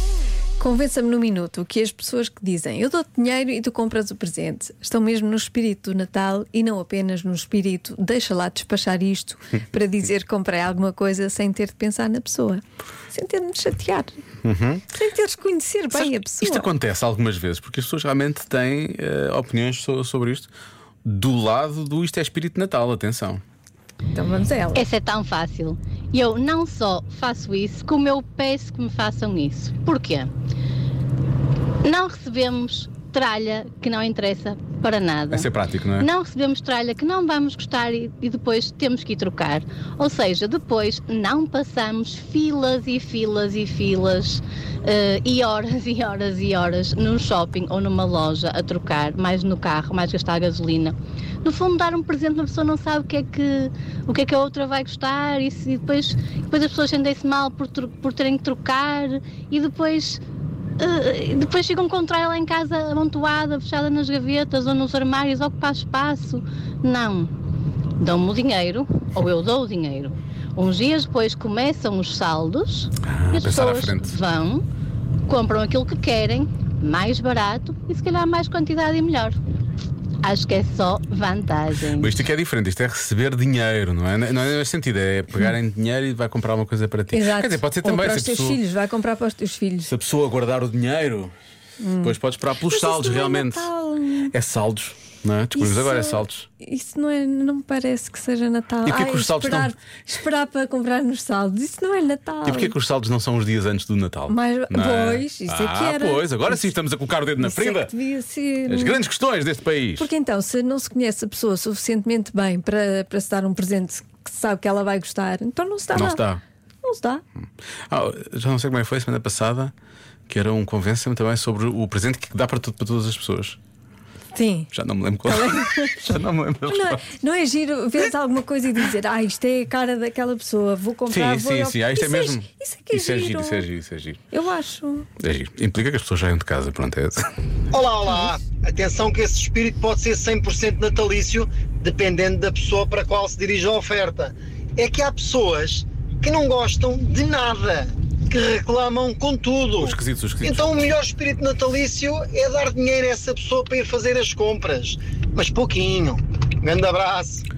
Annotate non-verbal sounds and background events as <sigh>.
Convença-me num minuto que as pessoas que dizem eu dou-te dinheiro e tu compras o presente estão mesmo no espírito do Natal e não apenas no espírito deixa lá despachar <laughs> isto para dizer que comprei alguma coisa sem ter de pensar na pessoa, sem ter de me chatear, sem ter de conhecer bem a pessoa. Uhum. Isto acontece algumas vezes, porque as pessoas realmente têm eh, opiniões so- sobre isto. Do lado do isto é espírito de Natal, atenção. Então vamos a ela. Essa é tão fácil. Eu não só faço isso, como eu peço que me façam isso. Porquê? Não recebemos tralha que não interessa para nada. É ser prático, não é? Não recebemos tralha que não vamos gostar e, e depois temos que ir trocar. Ou seja, depois não passamos filas e filas e filas eh, e horas <laughs> e horas e horas num shopping ou numa loja a trocar, mais no carro, mais gastar gasolina. No fundo, dar um presente uma pessoa não sabe o que é que, o que, é que a outra vai gostar e, se- e depois, depois as pessoas sentem-se mal por, tro- por terem que trocar e depois Uh, depois ficam com tralha em casa amontoada, fechada nas gavetas ou nos armários, ocupar espaço. Não. Dão-me o dinheiro, ou eu dou o dinheiro. Uns dias depois começam os saldos e as pensar à pessoas frente. vão, compram aquilo que querem, mais barato e se calhar mais quantidade e melhor. Acho que é só vantagem. Mas isto aqui é diferente, isto é receber dinheiro, não é? Não é nesse sentido, é pegarem dinheiro e vai comprar uma coisa para ti. Hum. Exato. é, Quer dizer, pode ser Ou também para se os a teus pessoa- filhos, vai comprar para os teus filhos. Se a pessoa guardar o dinheiro, depois pode esperar Hum. pelos Mas isso saldos, não é realmente. Natal. É saldos, não é? Descobrimos Isso- agora, é saldos. Isso não é, não me parece que seja Natal. E porquê que Ai, os saldos esperar, não- esperar para comprar nos saldos, isso não é Natal. E porquê que os saldos não são os dias antes do Natal? Mais- Não é? Pois, isso é ah, que era. pois, agora sim estamos a colocar o dedo na Isso é ferida. que devia ser. As grandes questões deste país. Porque então, se não se conhece a pessoa suficientemente bem para, para se dar um presente que se sabe que ela vai gostar, então não se dá Não nada. se dá. Não se dá. Ah, já não sei como é que foi semana passada, que era um convença-me também sobre o presente que dá para, tudo, para todas as pessoas. Sim. Já não me lembro qual. <laughs> já não me lembro. a Tá Não, resposta. não é giro veres alguma coisa e dizer, ah, isto é a cara daquela pessoa, vou comprar, Sim, vou. sim, sim. Ah, isto é Isso mesmo. Isso é que é isso é giro. giro, isso é giro, isso é giro. Eu acho. É giro. Implica que as pessoas saiam de casa, pronto. É... Olá, olá! Atenção que esse espírito pode ser 100% natalício, dependendo da pessoa para a qual se dirige a oferta. É que há pessoas que não gostam de nada, que reclamam com tudo. Os esquisitos, os esquisitos. Então o melhor espírito natalício é dar dinheiro a essa pessoa para ir fazer as compras. Mas pouquinho. Um grande abraço. <laughs>